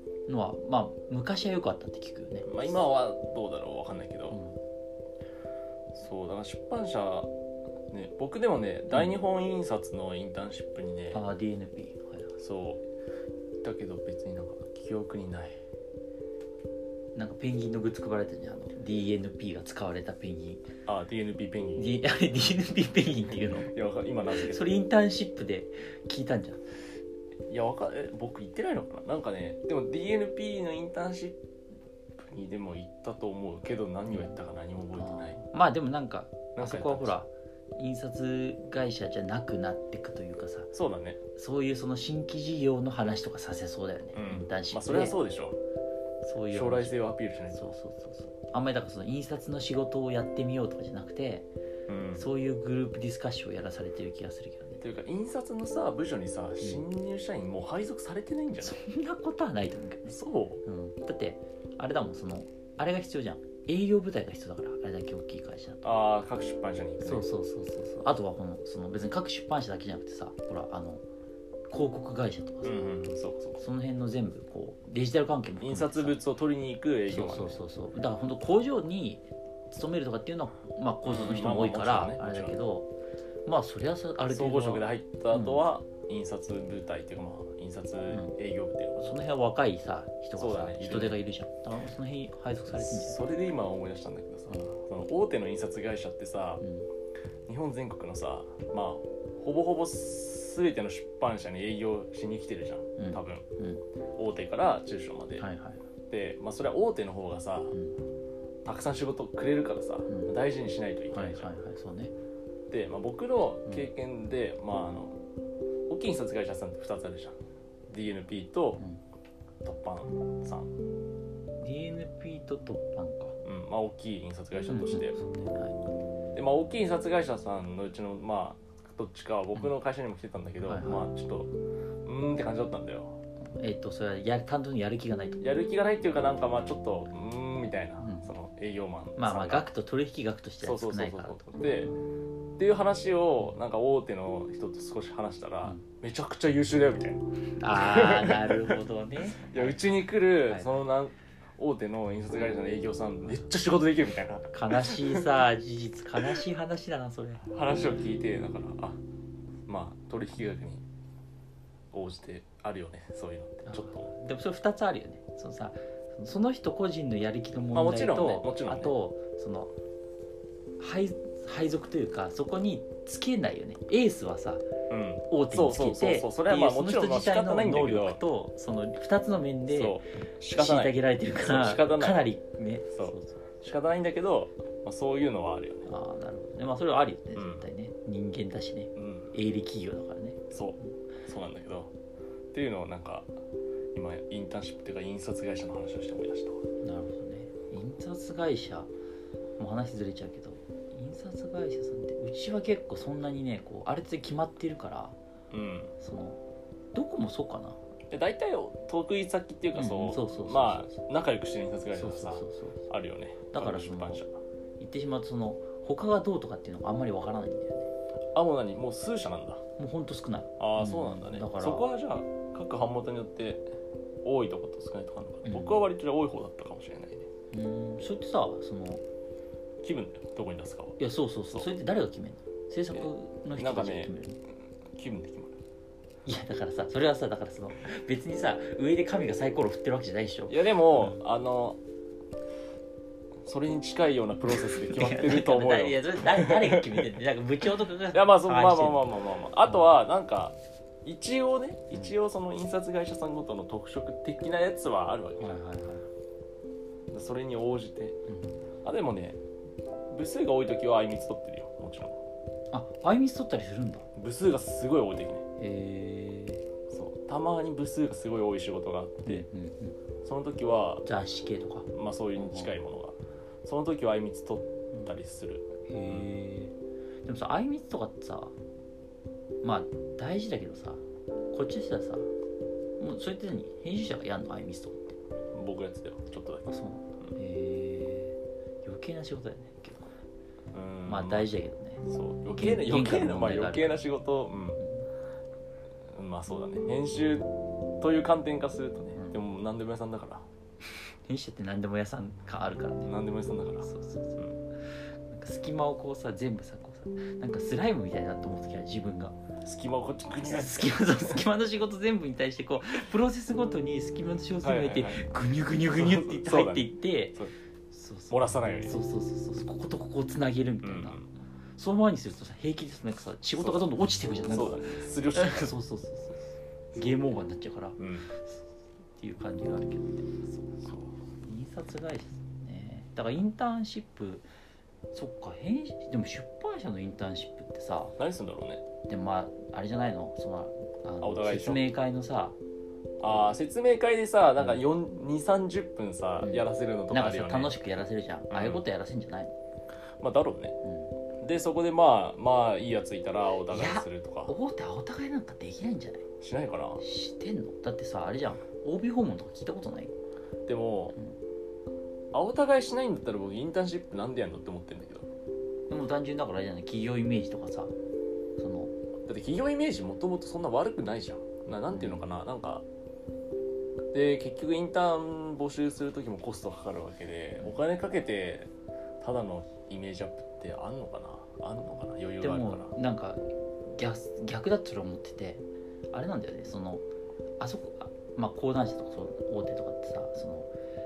のはまあ昔は良かったって聞くよね、まあ今はどうだろうわかんないけうどんそうだから出版社ね僕でもね大日本印刷のインターンシップにねああ DNP はいはそうだけど別になんか記憶にないいなんかペンギンのグッズ配られたじゃんあの DNP が使われたペンギあ DNP ペンギン、ン D、あれ DNP ペンギンっていうのいやわか今名付けそてれインターンシップで聞いたんじゃんいやわかえ僕行ってないのかななんかねでも DNP のインターンシップにでも行ったと思うけど何をやったか何も覚えてないまあでもなんかなんかあやったそこはほら印刷会社じゃなくなってくというかさそうだねそういうその新規事業の話とかさせそうだよね、うんインターンシップまあそでれはそうでしょそういう話将来性をアピールしないそうとそうそうそうあんまりだからその印刷の仕事をやってみようとかじゃなくて、うんそういうグループディスカッションをやらされてる気がするけどねというか印刷のさ部署にさ新入社員もう配属されてないんじゃなそい んなことはないと思うけどね、そううん、だってあれだもんそのあれが必要じゃん営業部隊が必要だからあれだけ大きい会社だとああ各出版社に行く、ね、そうそうそうそうそうあとはこのその別に各出版社だけじゃなくてさほらあの広告会社とかうさ、んうんそうかそうかその辺の全部こうデジタル関係も含め印てさ刷物を取りに行く営業マン、ね、そうそうそうそうだから本当工場に勤めるとかっていうのは、まあ、高卒の人も多いかうらんまああまあもれちろんねだけどまあそりゃさある総程合度職で入った後は、印刷部隊っていうかまあ印刷営業部っていうのかなその辺は若いさ人そうがださ、ねいるね人手がいるじゃんだからその辺配属されてんじそれで今思い出したんだけどさ、うんその大手の印刷会社ってさゃん、日本全国のさまあほぼほぼ全ての出版社に営業しに来てるじゃうんん多分、うんうん大手から中小まで、はいはい、で、まあ、それは大手の方がさうん、たくさん仕事くれるからさ、ん大事にしないといけはないはいいじゃん、はいそうねで、まあ、僕の経験で、まああの大きい印刷会社さんって2つあるじゃん DNP とうん突版さん、 DNP と突版かうんまあ、大きい印刷会社として、うんそうねはでまあ、大きい印刷会社さんのうちの、まあ、どっちかは僕の会社にも来てたんだけど、はいはいまあ、ちょっとうーんって感じだったんだよいえっ、とそれはや単純にやる気がないとやる気がないっていうかなんかまあちょっとうーんみたいな、うんその営業マンさんがまあまあ額と取引額としてそはうそ少うそなういそからとうでっていう話をなんか大手の人と少し話したら、うんめちゃくちゃ優秀だよみたいなああなるほどね いやうちに来る、はいそのなん大手の印刷会社の営業さんめっちゃ仕事できるみたいな悲しいさ事実悲しい話だなそれ話を聞いてだからあまあ取引額に応じてあるよねそういうのってちょっとでもそれ2つあるよねそのさその人個人のやる気の問題まあもちろんねともちろんあねとその配配属というかそこにつけないよねエースはさうん大手につけそうそうそうてそうそれはまあっていうもちろんその人自体まあ仕方ないんのだ能けど力とその2つの面でそう仕方な虐いげられてるからそう仕方ないかなりねそう仕方ないんだけど、まあ、そういうのはあるよねああなるほどねまあそれはあるよねうん絶対ね、人間だしねうん営利企業だからねそうそうなんだけどっていうのをなんか今インターンシップっていうか印刷会社の話をして思い出したなるほどね印刷会社もう話ずれちゃうけど印刷会社さんってうちは結構そんなにねこうあれって決まってるからうんそのどこもそうかなで大体得意先っていうかうんそうそうそそううまあ仲良くしてる印刷会そ社うがそうさそうそうあるよねだからそ出の版社言ってしまうとその他がどうとかっていうのがあんまりわからないんだよねあもう何もう数社なんだもうほんと少ないああ、うんそうなんだねだからそこはじゃあ各版元によって多いとこと少ないとこあるのかな、うん僕は割とじゃあ多い方だったかもしれないねうんそれってさその気分だよどこに出すかはいやそうそうそうそそうれって誰が決めるの制作の人たちが決めるの、気分で決まるいやだからさそれはさだからその別にさ上で神がサイコロ振ってるわけじゃないでしょいやでも、あのそれに近いようなプロセスで決まってると思うよ いやそれ誰誰が決めてんのなん か部長とかがいやまあそうまあまあまあまああまあ、まあ、あとはなんか一応ね一応その印刷会社さんごとの特色的なやつはあるわけじゃんはいはいはい、それに応じてあでもね部数が多い時はあいみつ取ってるよもちろあアイミス取ったりするんだん部数がすごい多い時ねへそうたまに部数がすごい多い仕事があっえてその時は雑誌系とかまあそういうに近いものがその時はあいみつ取ったりするへえでもさあいみつとかってさまあ大事だけどさこっちとしてはさもうそれって何編集者がやんのあいみつとかって僕やつだよちょっとだけあそうなんだへえ余計な仕事だよね結構うんまあ大事だけどね、そう余計な余計なまあ余計な仕事うんまあそうだね編集という観点からするとね、うんでも何でも屋さんだから編集者って何でも屋さん感あるからね何でも屋さんだからそうそうそうなんか隙間をこうさ全部さこうさなんかスライムみたいだと思う時は自分が隙間をこっちグニャッ隙間の隙間の仕事全部に対してこうプロセスごとに隙間の仕事に入ってはいはいグニュグニュグニュっていってそう入だねっていってそうそうそう漏らさないようにそうそうそうそうこことここをつなげるみたいな、うんうんその前にするとさ平気ですなんかさ仕事がどんどん落ちていくじゃんなんかそうだねすりおし そうそうそうそうゲームオーバーになっちゃうからっうんていう感じがあるけどねそう印刷会社ですねだからインターンシップそっか編集でも出版社のインターンシップってさ何するんだろうねでもまああれじゃないのそのああおの互いでし説ょ明会のさあー説明会でさなんかうん2三3 0分さうんやらせるのとなかんあかるさよね楽しくやらせるじゃん、ああいうことやらせんじゃないの、まあだろうねうんでそこでまあまあいいやついたらお互いいやするとか大手はお互いなんかできないんじゃないしないかなしてんのだってさあれじゃん OB 訪問とか聞いたことないでもうんあお互いしないんだったら僕インターンシップなんでやんのって思ってるんだけどでも単純だからあれじゃない企業イメージとかさそのだって企業イメージもともとそんな悪くないじゃんななんていうのかななんかで結局インターン募集する時もコストかかるわけでお金かけてただのイメージアップってあんのかなあんのかな余裕でがあるかもなんか逆逆だってそれ思っててあれなんだよねそのあそこあまあ講談社とかそう大手とかってさその